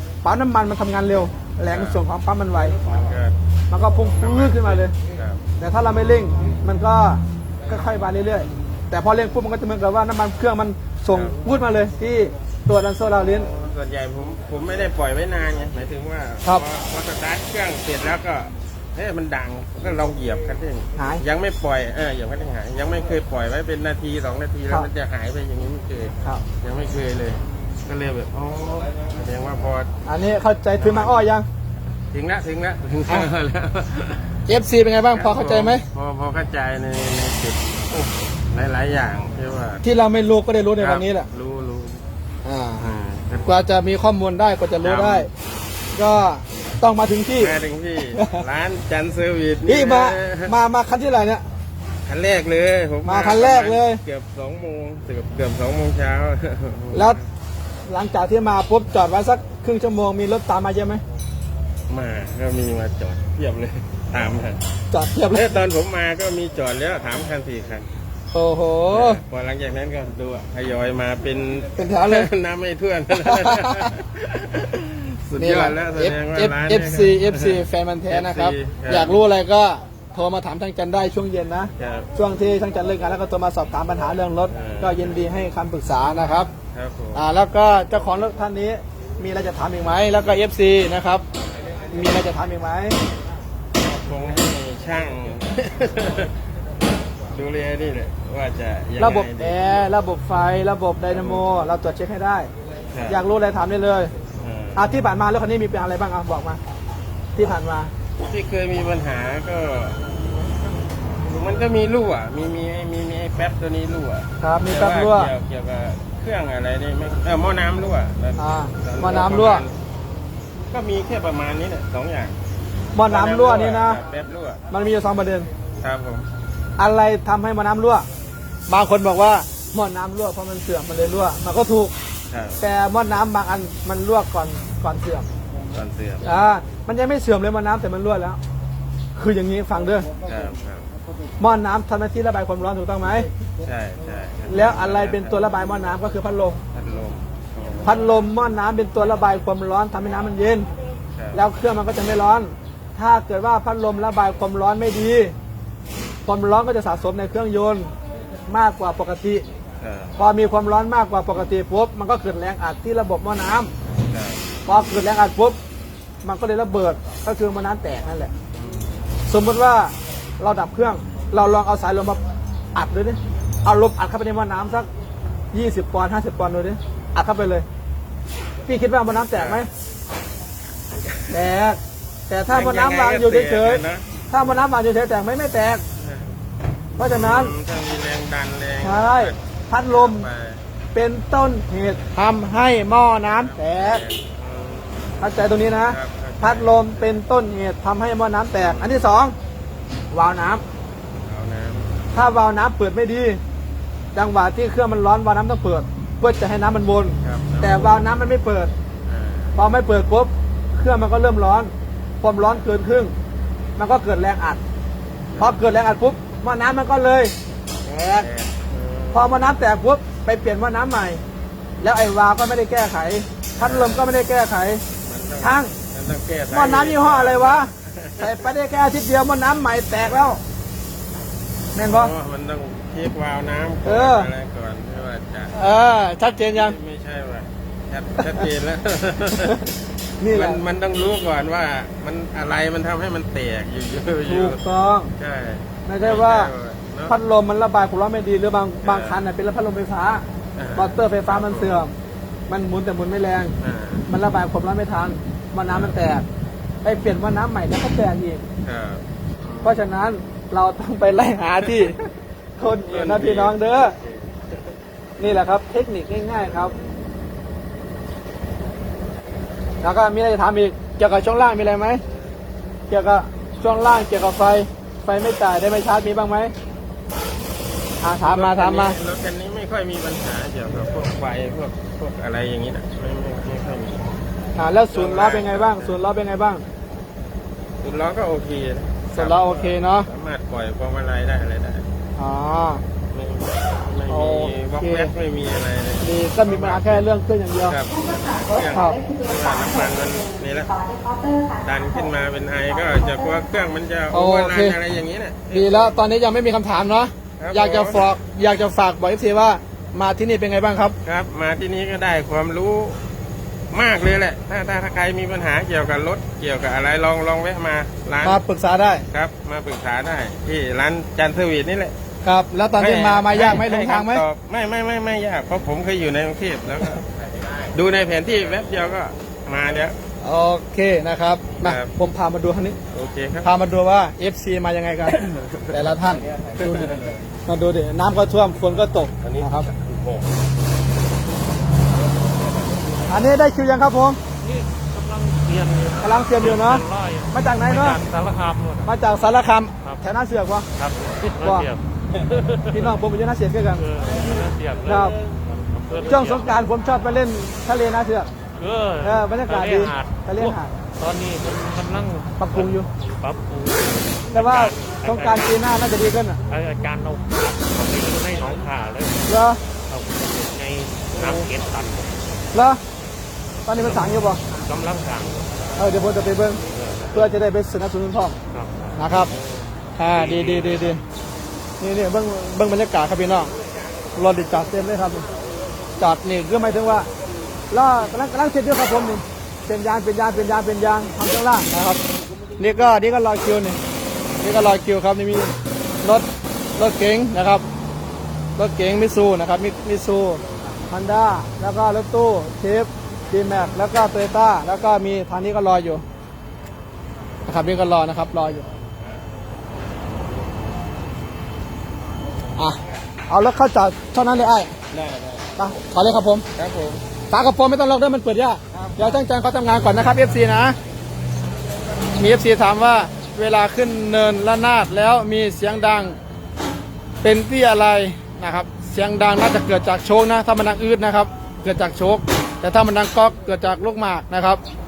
ปั๊มน้ำมันมันทำงานเร็วแรงส่งของปั๊มมันไวมันก็มันก็พุ่งฟื้นขึ้นมาเลย ครับแต่ถ้าเราไม่เร่งมันก็ค่อยๆบานเรื่อยๆ แต่พอเร่งปุ๊บมันก็จะเหมือนกับว่าน้ำมันเครื่องมันส่งพูดมาเลยที่ตัวดันโซลาร์ลิ้น ส่วนใหญ่ผมผมไม่ได้ปล่อยไว้นานไงหมายถึงว่าครับ พอพอสตาร์ทเครื่องเสร็จแล้วก็ เฮ้ยมันดังก็ลองเหยียบคันเร่งหาย ยังไม่ปล่อยเออยังไม่ได้หายยังไม่เคยปล่อยไว้เป็นนาทีสองนาทีแล้ครัวบมันจะหายไปอย่างนี้ไม่เคยครับ ยังไม่เคยเลย ก็เลยแบบอ๋อแสดงว่าพออันนี้เข้าใจถึงมาอ้อยัง ถึงแล้วถึงแล้วถึงอะแล้ว FC เป็นไงบ้างพอเข้าใจไหม พอพอเข้าใจในในจุดหลายๆอย่างที่ว่าที่เราไม่รู้ก็ได้รู้ในวันนี้แหละรู้รู้อ่า อ่า กว่าจะมีข้อมูลได้กว่าจะรู้ครับได้ ก็ ต้องมาถึงที่ มาถึงที่ ร้านจันทร์เซอร์วิสพี่มานะมา มาคันที่ไหนเนี่ย คันแรกเลยผมมาคันแรกเลย เกือบสองโมงเกือบเกือบสองโมงเช้า แล้วหลังจากที่มาปุ๊บจอดไว้สักครึ่งชั่วโมงมีรถตามมาเยอะไหม มาก็มีมาจอดเทียบเลย ตามมาจอดเทียบเลแล้ยวตอนผมมาก็มีจอดแล้วถามคันสี่คันโอ้โห พอหลังจากนั้นก็ดูอะทยอยมาเป็นเป็นแถวเลย น้ำไม่ท่วน สุดยอดแล้วแสดงว่า F ร้าน F นี้ FC FC แฟนมันธุ์แท้นะครับ FC ครับอยากรู้อะไรก็โทรมาถามทางจันได้ช่วงเย็นนะ ครับ ช่วงที่ทางจันเลิกงานแล้วก็โทรมาสอบถามปัญหาเรื่องรถ เออ ก็ยินดีให้คำปรึกษานะครับ ครับผมอ่าแล้วก็เจ้าของรถท่านนี้มีอะไรจะถามอีกไหมแล้วก็ FC นะครับ มีอะไรจะถามอีกไหมคงให้ช่าง ดูแลนี่แหละว่าจะยังไงระบบดีแอร์ระบบไฟระบบไดนาโม เราตรวจเช็คให้ได้ครับอยากรู้อะไรถามได้เลย อ่าอะที่ผ่านมาแล้วคันนี้มีเป็นอะไรบ้างอะบอกมา ที่ผ่านมาที่เคยมีปัญหาก็ มันก็มีรั่วมีมีมีมีไอ้แป๊บตัวนี้รั่วครับมีแป๊บรั่วต่าเกี่ยวเกี่ยวกับเครื่องอะไรนี่ไม่เออหม้อน้ำรั่วอ่าหม้อน้ำรั่วก็มีแค่ประมาณนี้แหละสองอย่างหม้อน้ำรั่วนี่นะ แป๊บรั่วมันมีอยู่สองประเด็น ครับผม อะไรทำให้หม้อน้ำรั่ว บางคนบอกว่าหม้อน้ำรั่วเพราะมันเสื่อมมันเลยรั่ว มันก็ถูก ครับแต่หม้อน้ำบางอันมันรั่วก่อนก่อนเสื่อมตอนเสื่อมอ่ามันยังไม่เสื่อมเลยหม้อน้ำแต่มันรั่วแล้ว คืออย่างนี้ฟังเด้อครับครับหม้อน้ำทำหน้าที่ระบายความร้อนถูกต้องไหมใช่ใช่ครับแล้วอะไรเป็นตัวระบายหม้อน้ำก็คือพัดลมพัดลมพัดลมหม้อน้ำเป็นตัวระบายความร้อนทำให้น้ำมันเย็น ครับแล้วเครื่องมันก็จะไม่ร้อน ถ้าเกิดว่าพัดลมระบายความร้อนไม่ดี ความร้อนก็จะสะสมในเครื่องยนต์มากกว่าปกติ ครับพอมีความร้อนมากกว่าปกติปุ๊บมันก็เกิดแรงอัดที่ระบบหม้อน้ำครับพอเกิดแรงอัดปุ๊บมันก็เลยระเบิดก็คือหม้อน้ำแตกนั่นแหละ สมมติว่าเราดับเครื่อง เราลองเอาสายลมมาอัดดูดิเอาลมอัดเข้าไปในหม้อน้ำสัก20ปอนด์50ปอนด์ดูดิอัดเข้าไปเลย พี่คิดว่าหม้อน้ำแตกไหมแตกแต่ถ้าหม้อน้ำวางอยู่เฉยๆนะๆถ้าหม้อน้ำวางอยู่เฉยๆแตกไหมไม่แตก เพราะฉะนั้น ถ้ามีแรงดันแรงใช่ พัดลมไปเป็นต้นเหตุทำให้หม้อน้ำแตกอืมเข้าใจตรงนี้นะครับพัดลมเป็นต้นเหตุทำให้หม้อน้ำแตก อันที่สองวาล์วน้ำเอาน้ถ้าวาล์วน้ำเปิดไม่ดี จังหวะที่เครื่องมันร้อนวาล์วน้ำต้องเปิด เพื่อจะให้น้ำมันวนำครับแต่วาล์วน้ำมันไม่เปิดอ่าพอไม่เปิดปุ๊บ เครื่องมันก็เริ่มร้อน ความร้อนเกินครึ่ง มันก็เกิดแรงอัด พอเกิดแรงอัดปุ๊บหม้อน้ำมันก็เลยแตกแต่อืม พอหม้อน้ำแตกปุ๊บไปเปลี่ยนหม้อน้ำใหม่ แล้วไอ้วาล์วก็ไม่ได้แก้ไขพัดลมก็ไม่ได้แก้ไขมันต้องช่างมันต้องแก้สายหม้อน้ำยี่ห้ออะไรวะใส่ไปได้แค่อาทิตย์เดียวหม้อน้ำใหม่แตกแล้วแม่นอ๋ปะอมันต้องเช็ควาล์วน้ำก่เออนออะไรก่อนไม่ว่าจะเออชัดเจนยังไม่ใช่ว่าชัดชัดเจนแล้วนี่แหมัละนมันต้องรู้ก่อนว่า มันอะไรมันทำให้มันแตกอยู่อยู่อถูยู่กต้องใช่ไม่ใช่ว่าเนอะ พัดลมมันระบายความร้อนไม่ดีหรือบางบางคันน่ะเป็นพัดลมไฟฟ้าอ่ามอเตอร์ไฟฟ้ามันเสื่อม มันหมุนแต่หมุนไม่แรงอ่ามันระบายความร้อนไม่ทันหม้อน้ำมันแตกไปเปลี่ยนหม้อน้ำใหม่แล้วก็แตกอีกครับเพราะฉะนั้นเราต้องไปไล่หาที่คนเหตุนะพี่น้องเด้อ นี่แหละครับ เทคนิคง่ายๆครับ แล้วก็มีอะไรจะถามอีก เกี่ยวกับช่วงล่างมีอะไรไหม เกี่ยวกับช่วงล่างเกี่ยวกับไฟ ไฟไม่จ่ายได้ไม่ชาร์จมีบ้างไหม อ่าถามมาถามมารถคันนี้ไม่ค่อยมีปัญหาเกี่ยวกับพวกไฟพวกพวกอะไรอย่างนี้นะไม่ไม่ไม่ค่อยมีอ่าแล้วศูนย์ล้อเป็นไงบ้างศูนย์ล้อเป็นไงบ้างสุดล้อก็โอเคนะศูนย์ล้อโอเคเนาะสามารถปล่อยพวงมาลัยได้อะไรได้อ๋อ ไม่ไม่โอมีเควอกแวกไม่มีอะไรเลยดีก็มีปัญหาแค่เรื่องเครื่องอย่างเดียว ครับเครื่องครับว่าน้ำมันมันนี่แหละต่อในเคาน์เตอร์ค่ะดันขึ้นมาเป็นไอก็จะกลัวเครื่องมันจะโอโอเวอร์เครันอะไรอย่างนี้น่ะดีแล้วตอนนี้ยังไม่มีคำถามเนาะ ครับอยากจะผม ฝากอยากจะฝากบอกเอฟซีว่ามาที่นี่เป็นไงบ้างครับ ครับ มาที่นี้ก็ได้ความรู้มากเลยแหละ ถ้าถ้าถ้าใครมีปัญหาเกี่ยวกับรถเกี่ยวกับอะไรลองลองแวะมาร้านมาปรึกษาได้ครับ มาปรึกษาได้ที่ร้านจันทร์สวีทนี่แหละครับ แล้วตอนที่มามายากไหมหลงทางไหมคำตอบไม่ไม่ไม่ไม่ยากเพราะผมเคยอยู่ในกรุงเทพแล้วก็ดูในแผนที่แวบเดียวก็มาเดี๋ยว โอเคนะครับมาครับ ผมพามาดูทางนี้ โอเคครับ พามาดูว่า FC มายังไงกัน แต่ละท่านดูดิมาดูดิน้ำก็ท่วมฝนก็ตกอันนี้ นะครับหกอันนี้ได้คิวยังครับผมนี่กำลังเรียนอยู่กำลังเตรียมอยู่เนาะร้อยมาจากไหนเนาะสารคามนู่นน่ะ มาจากสารคามครับ แถวหน้าเสือกวะ ครับว่าระเบียบพี่น้องผมอยู่หน้าเสือกด้วยกัน เออระเบียบเลยครับอำเภอระเบียบช่วงสงกรารผมชอบไปเล่นทะเลหน้าเสือก เออเออบรรยากาศดีทะเลหาดทะเลหาด ตอนนี้มันกำลังปรับปรุงอยู่ ปรับปรุงแต่ว่าสงกรารปีหน้าน่าจะดีขึ้นอะอาจารย์เราเอาไปอยู่ในหนองขาเลยเหรอเอาในน้ำเก็บตันเหรอตอนนี้มันสั่งอยู่ป่ะกำลังสั่งเออเดี๋ยวผมจะไปเบิ้งเพื่อจะได้ไปสนับสนุนพ่อครับนะครับอ่าดีดีดีดีนี่นี่เบิ้งเบิ้งบรรยากาศครับพี่น้องรถดิจอดเต็มเลยครับจอดนี่ก็หมายถึงว่า ล้อกำลังกำลังเสร็จด้วยครับผมนี่เป็นยางเป็นยางเป็นยางเป็นยางทำข้างล่างนะครับนี่ก็นี่ก็รอคิวนี่นี่ก็รอคิวครับนี่มีรถรถเก๋งนะครับรถเก๋งมิซูนะครับมิมิซูฮันด้าแล้วก็รถตู้เชฟดีแม็กแล้วก็โตโยต้าแล้วก็มีทางนี้ก็รออยู่นะครับนี่ก็รอนะครับรออยู่อะเอารถเข้าจอดเท่านั้นเลยไอ้ได้ได้ไปขอเลยครับผมครับผม ฝากระโปรงไม่ต้องล็อกด้วยมันเปิดยากเดี๋ยวตั้งใจเขาทำงานก่อนนะครับ FC นะ มี FC ถามว่าเวลาขึ้นเนินละนาดแล้วมีเสียงดังเป็นที่อะไรนะครับ เสียงดังน่าจะเกิดจากโชคนะ ถ้ามันดังอืดนะครับ เกิดจากโชคแต่ถ้ามันดังก๊อกเกิดจากลูกหมากนะครับ